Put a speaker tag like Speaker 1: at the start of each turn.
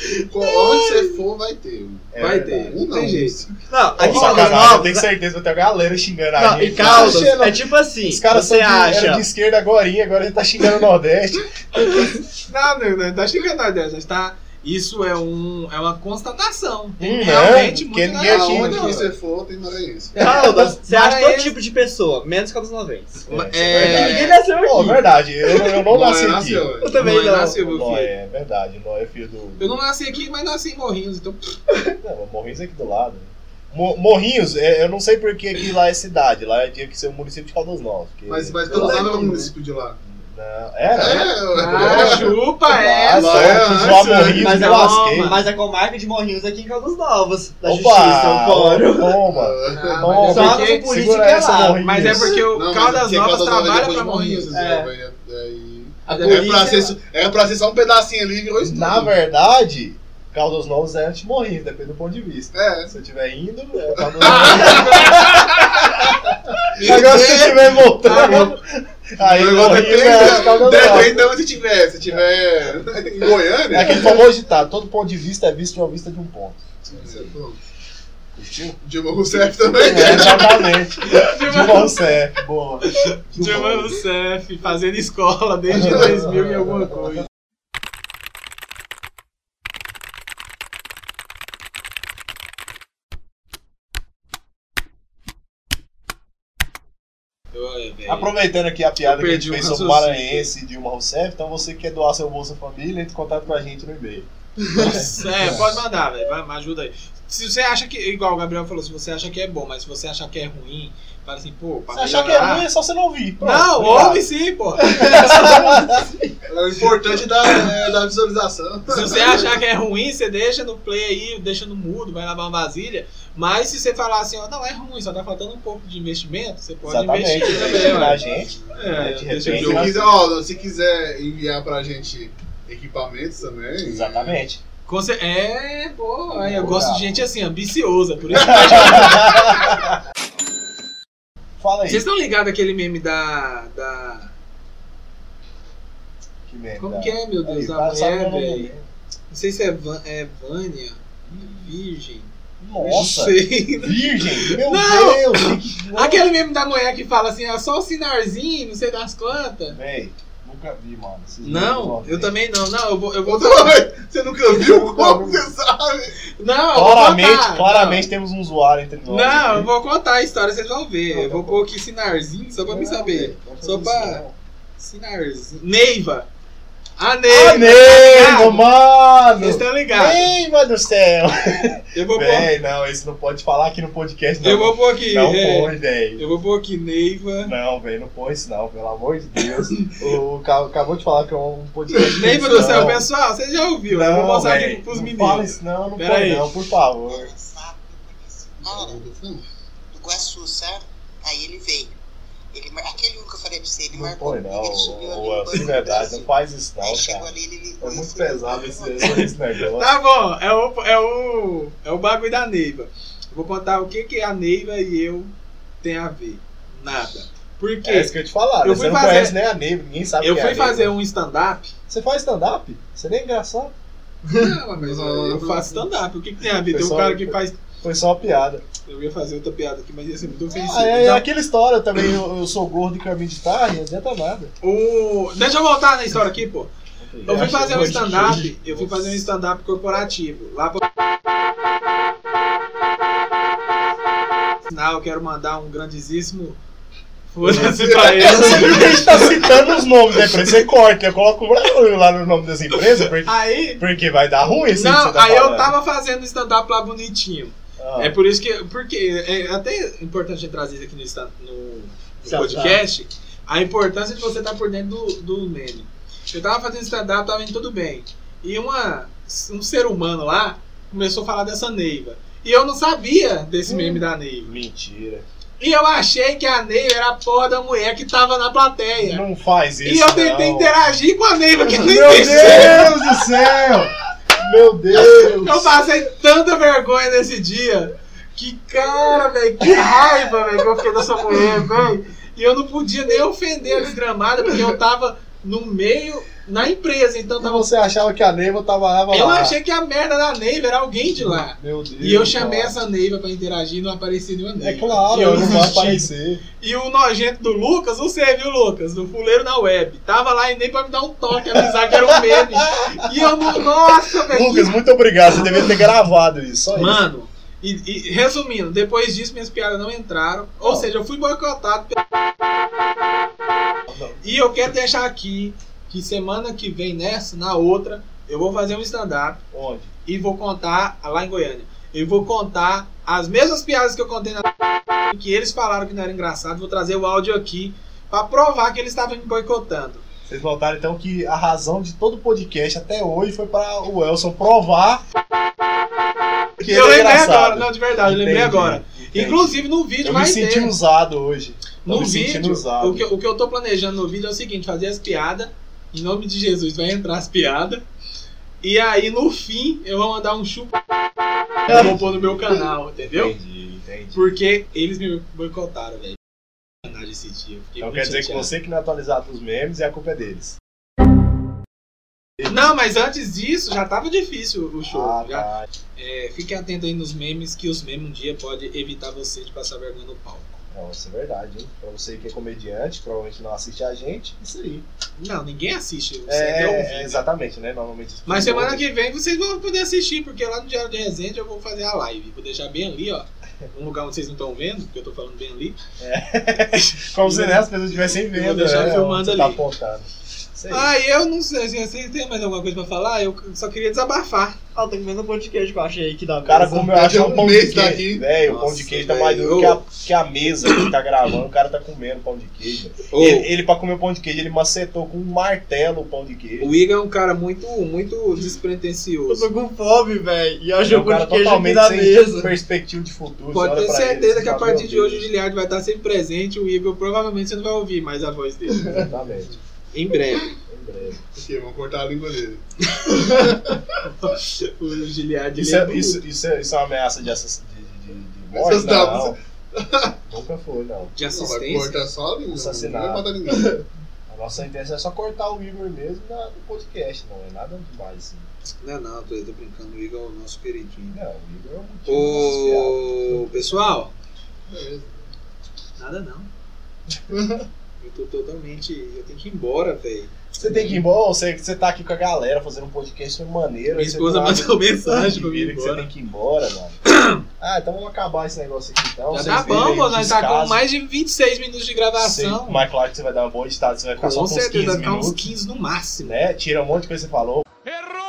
Speaker 1: co- Onde você for, vai ter. um.
Speaker 2: Vai
Speaker 3: É
Speaker 2: ter,
Speaker 3: verdade.
Speaker 2: não
Speaker 1: Não,
Speaker 2: tem
Speaker 1: não.
Speaker 2: jeito.
Speaker 4: Não,
Speaker 3: Pô,
Speaker 4: aqui em Caldas
Speaker 3: sacanagem, eu
Speaker 4: Novas...
Speaker 3: tenho certeza que vai ter uma galera xingando a
Speaker 4: né? Não,
Speaker 3: gente.
Speaker 4: em Caldas,
Speaker 3: Tá xeno-
Speaker 4: é tipo assim,
Speaker 3: Os caras são
Speaker 4: você
Speaker 3: de,
Speaker 4: acha...
Speaker 3: era de esquerda agora, agora ele tá xingando o Nordeste.
Speaker 2: Não, não, não, tá chegando a ideia, mas tá. Isso é, um, é uma constatação. Tem
Speaker 3: Hum,
Speaker 2: realmente
Speaker 3: não,
Speaker 2: muito
Speaker 3: porque ninguém
Speaker 2: galera-
Speaker 3: aqui-
Speaker 1: Aonde
Speaker 3: não.
Speaker 1: Ah, você for, tem maranhense.
Speaker 4: Caldas, você acha
Speaker 2: Maranhense.
Speaker 4: todo tipo de pessoa, menos Caldas Novenses.
Speaker 3: Isso
Speaker 2: É.
Speaker 3: verdade.
Speaker 4: Ninguém nasceu aqui.
Speaker 3: Pô, verdade, eu, eu não nasci
Speaker 1: Não, é
Speaker 3: aqui.
Speaker 1: nasceu,
Speaker 4: Eu
Speaker 1: velho.
Speaker 4: também
Speaker 2: Não é
Speaker 4: não.
Speaker 2: nascido. meu
Speaker 3: Nó
Speaker 2: filho.
Speaker 3: é verdade, nó é filho do.
Speaker 2: Eu não nasci aqui, mas nasci em Morrinhos, então.
Speaker 3: Não, Morrinhos é aqui do lado. Mo- Morrinhos, é- eu não sei porque aqui lá é cidade, lá tinha que ser o um município de Caldas Novas. porque-
Speaker 1: Mas, mas
Speaker 3: sei lá,
Speaker 1: Caldas Novas é o município de lá.
Speaker 3: Não, é, era?
Speaker 1: É,
Speaker 3: né?
Speaker 2: Ah, chupa
Speaker 3: Nossa,
Speaker 2: essa!
Speaker 1: essa.
Speaker 3: João Amorim,
Speaker 4: Mas
Speaker 3: me
Speaker 4: é,
Speaker 3: lasquei.
Speaker 4: uma, mas é com marca de morrinhos aqui em Caldas Novas, da
Speaker 3: Opa,
Speaker 4: Justiça, eu foro.
Speaker 3: Toma,
Speaker 2: Ah,
Speaker 3: toma.
Speaker 2: mas é
Speaker 4: Só
Speaker 2: porque-
Speaker 4: que política
Speaker 3: segura
Speaker 4: é
Speaker 3: essa,
Speaker 4: lá,
Speaker 3: Morrinhos.
Speaker 2: Mas é porque o
Speaker 1: Não, mas é
Speaker 2: Caldas
Speaker 1: porque
Speaker 2: Novas
Speaker 1: Caldas Novas
Speaker 2: trabalha
Speaker 1: depois
Speaker 2: pra
Speaker 1: de
Speaker 2: Morrinhos.
Speaker 1: né,
Speaker 4: É.
Speaker 1: velho? Daí-
Speaker 2: A
Speaker 1: Era É pra,
Speaker 2: polícia-
Speaker 1: ser, só- era pra ser só um pedacinho ali e virou estudo.
Speaker 3: Na verdade, Caldas Novos é antes morrinho, depende do ponto de vista.
Speaker 1: É.
Speaker 3: Se eu estiver indo, é Caldas Novos. Agora se eu estiver
Speaker 2: Ah,
Speaker 3: voltando,
Speaker 2: não.
Speaker 3: aí
Speaker 1: Agora
Speaker 3: morrinho é Caldas
Speaker 1: depende,
Speaker 3: Novos.
Speaker 1: depende de onde tiver. Se tiver né, em
Speaker 3: É
Speaker 1: Goiânia.
Speaker 3: aquele famoso ditado, todo ponto de vista é visto de uma vista de um ponto. Curtiu?
Speaker 1: Dilma Rousseff também.
Speaker 3: É, exatamente. Dilma Rousseff, boa.
Speaker 2: Dilma Rousseff fazendo escola desde 2000 e alguma coisa. Olha, velho.
Speaker 3: Aproveitando aqui a piada que
Speaker 2: Eu
Speaker 3: a
Speaker 2: perdi
Speaker 3: gente
Speaker 2: um
Speaker 3: fez sobre o
Speaker 2: raciocínio.
Speaker 3: Maranhense e Dilma Rousseff, então você que quer doar seu Bolsa Família, entre em contato com a gente no e-mail.
Speaker 2: Nossa, é, pode mandar, velho. Vai, me ajuda aí. Se você acha que, igual o Gabriel falou, se você acha que é bom, mas se você achar que é ruim, fala assim, pô, pra
Speaker 3: Se achar que é
Speaker 2: melhorar-
Speaker 3: ruim, é só você não ouvir. Pronto,
Speaker 2: Não,
Speaker 3: obrigado.
Speaker 2: ouve sim, pô.
Speaker 1: O importante da, é da visualização.
Speaker 2: Se você achar que é ruim, você deixa no play aí, deixa no mudo, vai lavar uma vasilha. Mas se você falar assim, ó, não, é ruim, só tá faltando um pouco de investimento, você pode
Speaker 3: Exatamente,
Speaker 2: investir
Speaker 3: investir
Speaker 2: também,
Speaker 3: na
Speaker 2: ué.
Speaker 3: gente.
Speaker 2: É,
Speaker 3: de
Speaker 2: deixa
Speaker 3: repente, né?
Speaker 2: eu
Speaker 1: Se
Speaker 2: ver.
Speaker 3: nós-
Speaker 1: quiser, ó, se quiser enviar pra gente equipamentos também.
Speaker 3: Exatamente.
Speaker 2: Com cer- É, pô, aí eu
Speaker 3: Boa.
Speaker 2: gosto de gente assim, ambiciosa, por
Speaker 3: É
Speaker 2: isso que
Speaker 3: Fala aí,
Speaker 2: Vocês estão ligados àquele meme da. da...
Speaker 3: que merda.
Speaker 2: Como que é, meu Deus?
Speaker 3: Aí,
Speaker 2: a
Speaker 3: fala, sabe
Speaker 2: mulher,
Speaker 3: o nome
Speaker 2: velho.
Speaker 3: dele?
Speaker 2: Não sei se é, Van, é Vânia. Virgem.
Speaker 3: Nossa,
Speaker 2: Não sei.
Speaker 3: virgem, meu
Speaker 2: Não!
Speaker 3: Deus. que- que-
Speaker 2: Aquele meme da mulher que fala assim, ah, só o sinarzinho, não sei das quantas.
Speaker 3: Véi, nunca vi, mano. Esses
Speaker 2: Não,
Speaker 3: memes,
Speaker 2: eu
Speaker 3: ó,
Speaker 2: também não. Não, eu vou. Eu vou
Speaker 1: Você nunca viu como você sabe?
Speaker 2: não, eu vou
Speaker 3: Claramente,
Speaker 2: contar.
Speaker 3: claramente temos um usuário entre nós.
Speaker 2: Não, eu vou contar a história, vocês vão ver.
Speaker 3: Não,
Speaker 2: eu
Speaker 3: tá
Speaker 2: vou
Speaker 3: bom. É.
Speaker 2: pôr aqui sinarzinho só pra me saber. Só pra-
Speaker 3: pra.
Speaker 2: Sinarzinho. Neiva. A Neiva. Tá
Speaker 3: Amém, mano!
Speaker 2: Vocês estão ligados?
Speaker 3: Neiva do céu!
Speaker 2: Eu vou pôr.
Speaker 3: Véi, não, esse não pode falar aqui no podcast, não.
Speaker 2: Eu vou pôr aqui.
Speaker 3: Não
Speaker 2: é,
Speaker 3: põe, véi.
Speaker 2: eu vou pôr aqui Neiva.
Speaker 3: Não, velho, não põe isso não, pelo amor de Deus. o Ca- acabou de falar que é um podcast.
Speaker 2: Neiva do céu,
Speaker 3: Não.
Speaker 2: pessoal, você já ouviu? eu
Speaker 3: Não,
Speaker 2: vou mostrar
Speaker 3: véi,
Speaker 2: aqui pros
Speaker 3: não
Speaker 2: meninos.
Speaker 3: Fala isso não, não
Speaker 2: Pera
Speaker 3: põe
Speaker 2: aí.
Speaker 3: não, por favor.
Speaker 5: Mora assim, do Guaçu, sabe? Aí ele veio. Ele, mar- aquele um que eu falei pra você, ele
Speaker 3: Não
Speaker 5: marcou
Speaker 3: põe
Speaker 5: comigo,
Speaker 3: não,
Speaker 5: ele subiu ali. no
Speaker 3: Wilson,
Speaker 5: banco
Speaker 3: de
Speaker 5: do
Speaker 3: verdade, não
Speaker 5: Brasil.
Speaker 3: faz isso
Speaker 5: Aí
Speaker 3: não,
Speaker 5: chegou
Speaker 3: cara.
Speaker 5: ali, ele
Speaker 3: É
Speaker 5: ligou e Tá
Speaker 3: muito
Speaker 5: foi-
Speaker 3: pesado esse, esse negócio.
Speaker 2: Tá bom, é o, é o, é o bagulho da Neiva. Eu vou contar o que, que a Neiva e eu tem a ver. Nada. Por
Speaker 3: É
Speaker 2: quê?
Speaker 3: isso que eu te falar,
Speaker 2: Eu
Speaker 3: você
Speaker 2: fui
Speaker 3: não
Speaker 2: fazer-
Speaker 3: conhece nem a Neiva, ninguém sabe
Speaker 2: eu
Speaker 3: quem é
Speaker 2: fui
Speaker 3: a Neiva.
Speaker 2: fazer um stand-up.
Speaker 3: Você faz stand-up? Você nem é engraçado?
Speaker 2: Não, Ah, mas eu, eu faço stand-up. O que, que tem a ver? Tem um
Speaker 3: Pessoal,
Speaker 2: cara que faz.
Speaker 3: Foi só uma piada.
Speaker 2: Eu ia fazer outra piada aqui, mas ia ser muito ofensivo.
Speaker 3: Ah, é, é
Speaker 2: Então,
Speaker 3: aquela história também, eu, eu sou gordo e caminho de tarde, não adianta nada.
Speaker 2: Então, o... Deixa eu voltar na história aqui, pô. Eu fui
Speaker 3: acho
Speaker 2: fazer um
Speaker 3: hoje-
Speaker 2: stand-up.
Speaker 3: hoje-
Speaker 2: Eu fui fazer um stand-up corporativo. Lá pra. Sinal, eu quero mandar um grandíssimo. Foda-se pra eles.
Speaker 3: A gente tá citando os nomes da empresa. Você corta, eu coloco o barulho lá no nome das empresas, porque,
Speaker 2: Aí.
Speaker 3: porque vai dar ruim assim que
Speaker 2: Não,
Speaker 3: você tá
Speaker 2: aí eu
Speaker 3: falando.
Speaker 2: tava fazendo stand-up lá bonitinho.
Speaker 3: Ah,
Speaker 2: É por isso que. Porque é até importante trazer isso aqui no, sta- no- no
Speaker 4: Sim,
Speaker 2: podcast a importância de você estar por dentro do, do meme. Eu tava fazendo stand-up, tava indo tudo bem. E uma, um ser humano lá começou a falar dessa Neiva. E eu não sabia
Speaker 3: Hum.
Speaker 2: desse meme da Neiva.
Speaker 3: Mentira.
Speaker 2: E eu achei que a Neiva era a porra da mulher que tava na plateia.
Speaker 3: Não faz isso.
Speaker 2: e eu tentei
Speaker 3: não.
Speaker 2: interagir com a Neiva, que não
Speaker 3: Meu
Speaker 2: existia.
Speaker 3: Deus do céu! Meu Deus!
Speaker 2: Eu passei tanta vergonha nesse dia. Que cara, velho, que raiva, velho, que eu fiquei dessa mulher, velho. E eu não podia nem ofender a desgramada, porque eu tava no meio, na empresa, então
Speaker 3: Então
Speaker 2: tava.
Speaker 3: você achava que a Neiva tava lá, tava
Speaker 2: Eu
Speaker 3: lá.
Speaker 2: achei que a merda da Neiva era alguém de lá.
Speaker 3: Meu Deus.
Speaker 2: E eu chamei
Speaker 3: cara.
Speaker 2: essa Neiva pra interagir e não aparecia nenhuma Neiva.
Speaker 3: É claro,
Speaker 2: E eu
Speaker 3: não vai
Speaker 2: desisti.
Speaker 3: aparecer.
Speaker 2: E o nojento do Lucas, não sei, viu, Lucas? Do fuleiro na web. Tava lá e nem pra me dar um toque, avisar que era um meme. E eu não. Nossa, velho. que
Speaker 3: Lucas, muito obrigado. Você devia ter gravado isso. Só isso.
Speaker 2: Mano, e, e resumindo, depois disso minhas piadas não entraram. Ou
Speaker 3: Não.
Speaker 2: seja, eu fui boicotado. pe- E eu quero deixar aqui que semana que vem, nessa, na outra, eu vou fazer um stand-up
Speaker 3: Onde?
Speaker 2: e vou contar ah, lá em Goiânia. Eu vou contar as mesmas piadas que eu contei na. que eles falaram que não era engraçado. Vou trazer o áudio aqui pra provar que eles estavam me boicotando.
Speaker 3: Vocês notaram então que a razão de todo o podcast até hoje foi para o Elson provar que ele
Speaker 2: eu
Speaker 3: é
Speaker 2: lembrei
Speaker 3: engraçado.
Speaker 2: agora, não, de verdade, eu lembrei
Speaker 3: Entendi,
Speaker 2: agora.
Speaker 3: entendi.
Speaker 2: Inclusive no vídeo
Speaker 3: eu me
Speaker 2: vai
Speaker 3: senti um
Speaker 2: ter.
Speaker 3: usado hoje. Tô
Speaker 2: No
Speaker 3: me sentindo
Speaker 2: vídeo,
Speaker 3: usado.
Speaker 2: o que, o que eu tô planejando no vídeo é o seguinte: fazer as piadas. Em nome de Jesus, vai entrar as piadas. E aí, no fim, eu vou mandar um chupa. Eu vou pôr no meu canal, entendeu?
Speaker 3: Entendi, entendi.
Speaker 2: Porque eles me boicotaram, velho. Sacanagem Esse dia. eu fiquei
Speaker 3: Então
Speaker 2: muito
Speaker 3: quer dizer que
Speaker 2: chateado.
Speaker 3: você que não é atualizado nos memes é a culpa é deles.
Speaker 2: Não, mas antes disso já tava difícil o show.
Speaker 3: Ah,
Speaker 2: já,
Speaker 3: tá.
Speaker 2: é, fique atento aí nos memes, que os memes um dia pode evitar você de passar vergonha no palco.
Speaker 3: Não, isso é verdade, hein? Pra você que é comediante, provavelmente não assiste a gente, isso aí.
Speaker 2: Não, ninguém assiste. Você
Speaker 3: É,
Speaker 2: deu um
Speaker 3: é,
Speaker 2: vídeo.
Speaker 3: exatamente, né? Normalmente.
Speaker 2: Mas semana que vem vocês vão poder assistir, porque lá no Diário de Resende eu vou fazer a live. Vou deixar bem ali, ó. Um lugar onde vocês não estão vendo, porque eu tô falando bem ali.
Speaker 3: Como se né, as pessoas estivessem vendo.
Speaker 2: Vou deixar
Speaker 3: né, onde
Speaker 2: filmando
Speaker 3: você Tá
Speaker 2: ali.
Speaker 3: apontando. Isso aí.
Speaker 2: Ah, e eu não sei se vocês têm mais alguma coisa pra falar, eu só queria desabafar.
Speaker 4: Ah, eu tô comendo um pão de queijo que eu achei aqui da
Speaker 3: O cara
Speaker 4: mesa.
Speaker 3: comeu, achou
Speaker 1: um
Speaker 3: um pão de
Speaker 1: mês
Speaker 3: queijo.
Speaker 1: daqui.
Speaker 3: Velho, o pão
Speaker 2: Nossa,
Speaker 3: de queijo tá mais
Speaker 2: velho.
Speaker 3: duro que a, que a mesa que tá gravando. O cara tá comendo pão de queijo. Ele, ele, pra comer o pão de queijo, ele macetou com um martelo o pão de queijo.
Speaker 2: O Igor é um cara muito, muito
Speaker 4: Eu
Speaker 2: despretensioso.
Speaker 4: tô com fome, velho. E eu
Speaker 3: É
Speaker 4: achei
Speaker 3: um
Speaker 4: um pão
Speaker 3: cara
Speaker 4: de queijo aqui
Speaker 3: totalmente
Speaker 4: da
Speaker 3: sem
Speaker 4: mesa.
Speaker 3: perspectiva de futuro. você
Speaker 2: Pode
Speaker 3: olha
Speaker 2: ter
Speaker 3: pra
Speaker 2: certeza
Speaker 3: ele,
Speaker 2: que a
Speaker 3: você fala,
Speaker 2: partir
Speaker 3: "Meu
Speaker 2: de hoje o
Speaker 3: Deus".
Speaker 2: Giliard vai estar sempre presente. O Igor provavelmente você não vai ouvir mais a voz dele.
Speaker 3: Exatamente.
Speaker 2: Em breve.
Speaker 3: Em breve.
Speaker 1: Ok, vamos cortar a língua dele.
Speaker 2: O Giliard
Speaker 3: Isso
Speaker 2: ele é
Speaker 3: é,
Speaker 2: do-
Speaker 3: isso, isso, é, isso é uma ameaça de, assass- de, de, de, de
Speaker 1: Essas
Speaker 3: morte? Não.
Speaker 1: damas.
Speaker 3: Nunca foi, não.
Speaker 2: de
Speaker 1: Não, vai
Speaker 2: assistência.
Speaker 1: cortar só a língua.
Speaker 3: Assassinato.
Speaker 1: Não vai matar ninguém.
Speaker 3: A nossa intenção é só cortar o Igor mesmo na, do podcast, não é nada demais. Assim.
Speaker 2: Não, não, tô, tô brincando. O Igor é o nosso queridinho.
Speaker 3: Não, o Igor é um motivo
Speaker 2: Ô, pessoal.
Speaker 1: Beleza.
Speaker 2: Nada não. Eu tô totalmente. Eu tenho que ir embora, velho.
Speaker 3: Você tem que ir embora, ou você, você tá aqui com a galera fazendo um podcast é maneiro.
Speaker 2: Minha
Speaker 3: aí você
Speaker 2: esposa
Speaker 3: tá-
Speaker 2: mandou mensagem pra
Speaker 3: que
Speaker 2: mim
Speaker 3: vira
Speaker 2: ir
Speaker 3: que você
Speaker 2: embora.
Speaker 3: tem que ir embora, mano. Ah, então vamos acabar esse negócio aqui então.
Speaker 2: Já
Speaker 3: Vocês
Speaker 2: tá
Speaker 3: viram aí
Speaker 2: bom, pô.
Speaker 3: o
Speaker 2: Nós tá com
Speaker 3: descaso.
Speaker 2: mais de 26 minutos de
Speaker 3: Sim,
Speaker 2: gravação.
Speaker 3: Mas claro que você vai dar uma boa editada, você vai ficar só
Speaker 2: Com
Speaker 3: com uns 15
Speaker 2: certeza, tá um vai ficar uns
Speaker 3: minutos.
Speaker 2: 15 no máximo.
Speaker 3: Né? Tira um monte de coisa que você falou.